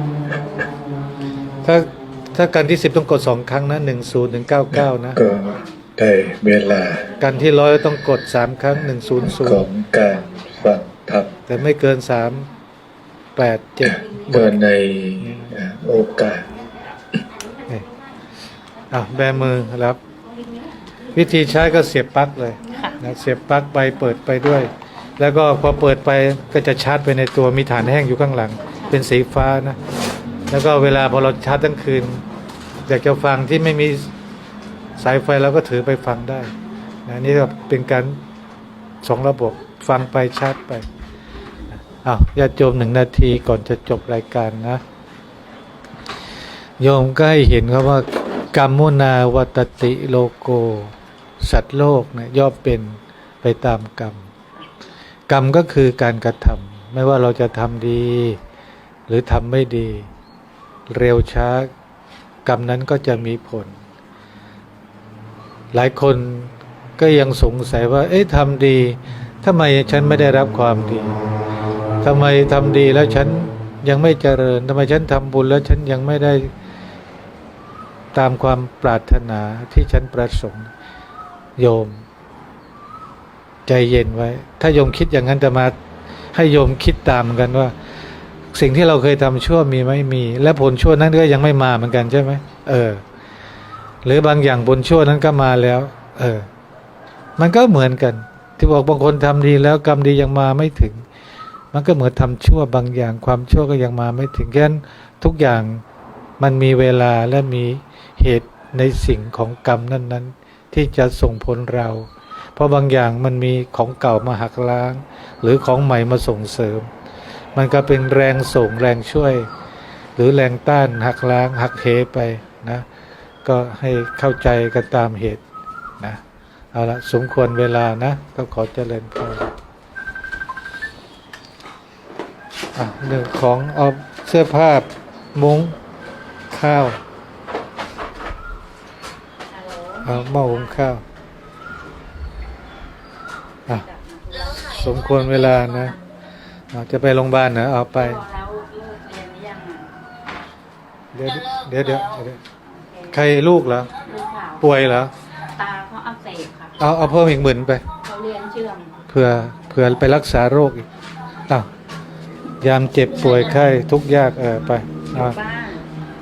ถ้าถ้ากันที่สิบต้องกดสองครั้งนะหนึ่งศูนย์ถึงเก้าเก้านะก็ได้เวลากันที่ร้อยต้องกดสามครั้งหนึ่งศูนย์ศูขนองย์การฟังธรรมแต่ไม่เกินสามแปดเจ็ดเมื่อในอ่าโอกาสนี่อะแบมือรับ วิธีใช้ก็เสียบปลั๊กเลยค่ะนะเสียบปลั๊กไปเปิดไปด้วย แล้วก็พอเปิดไปก็จะชาร์จไปในตัวมีฐานแห้งอยู่ข้างหลัง เป็นสีฟ้านะ แล้วก็เวลาพอเราชาร์จทั้งคืน อยากจะฟังที่ไม่มีสายไฟเราก็ถือไปฟังได้นะนี่ก็เป็นการสองระบบฟังไปชาร์จไปอ้าวญาติโยมหนึ่งนาทีก่อนจะจบรายการนะ โยมก็ให้เห็นครับว่ากรรมุนาวัตติโลโก สัตว์โลกเนี่ยย่อมเป็นไปตามกรรม กรรมก็คือการกระทำไม่ว่าเราจะทำดี หรือทำไม่ดี เร็วช้ากรรมนั้นก็จะมีผล หลายคนก็ยังสงสัยว่า เอ๊ะทำดีทำไมฉันไม่ได้รับความดีทำไมทำดีแล้วฉันยังไม่เจริญทำไมฉันทำบุญแล้วฉันยังไม่ได้ตามความปรารถนาที่ฉันประสงค์ โยม ใจเย็นไว้ ถ้าโยมคิดอย่างนั้นจะมาให้โยมคิดตามกันว่า สิ่งที่เราเคยทำชั่วมีไหมมี และผลชั่วนั้นก็ยังไม่มาเหมือนกันใช่ไหมเออ หรือบางอย่างผลชั่วนั้นก็มาแล้ว เออ มันก็เหมือนกัน ที่บอกบางคนทำดีแล้วกรรมดียังมาไม่ถึง มันก็เหมือนทำชั่วบางอย่างความชั่วก็ยังมาไม่ถึงแค่นั้นทุกอย่างมันมีเวลาและมีเหตุในสิ่งของกรรมนั้น ๆ ที่จะส่งผลเรา เพราะบางอย่างมันมีของเก่ามาหักล้าง หรือของใหม่มาส่งเสริม มันก็เป็นแรงส่งแรงช่วย หรือแรงต้านหักล้าง หักเหไปนะก็ให้เข้าใจกันตามเหตุนะเอาละสมควรเวลานะก็ขอเจริญพรอะหนึ่งของเอาเสื้อผ้ามุ้งข้าว เอาหม้อหุงข้าวอะสมควรเวลานะอะจะไปโรงพยาบาลนะเอาไปแล้วเลิกเรียนหรือยังอะเดี๋ยวเดี๋ยวเดี๋ยวเดี๋ยวใครลูกเหรอลูกสาวป่วยเหรอตาเขาอักเสบค่ะเอาเอาเพิ่มอีกหมื่นไปเขาเรียนเชื่อมเผื่อเผื่อไปรักษาโรคอีกอ้าวยามเจ็บป่วยไข้ทุกข์ยากเออไปอยู่อ่าบ้าน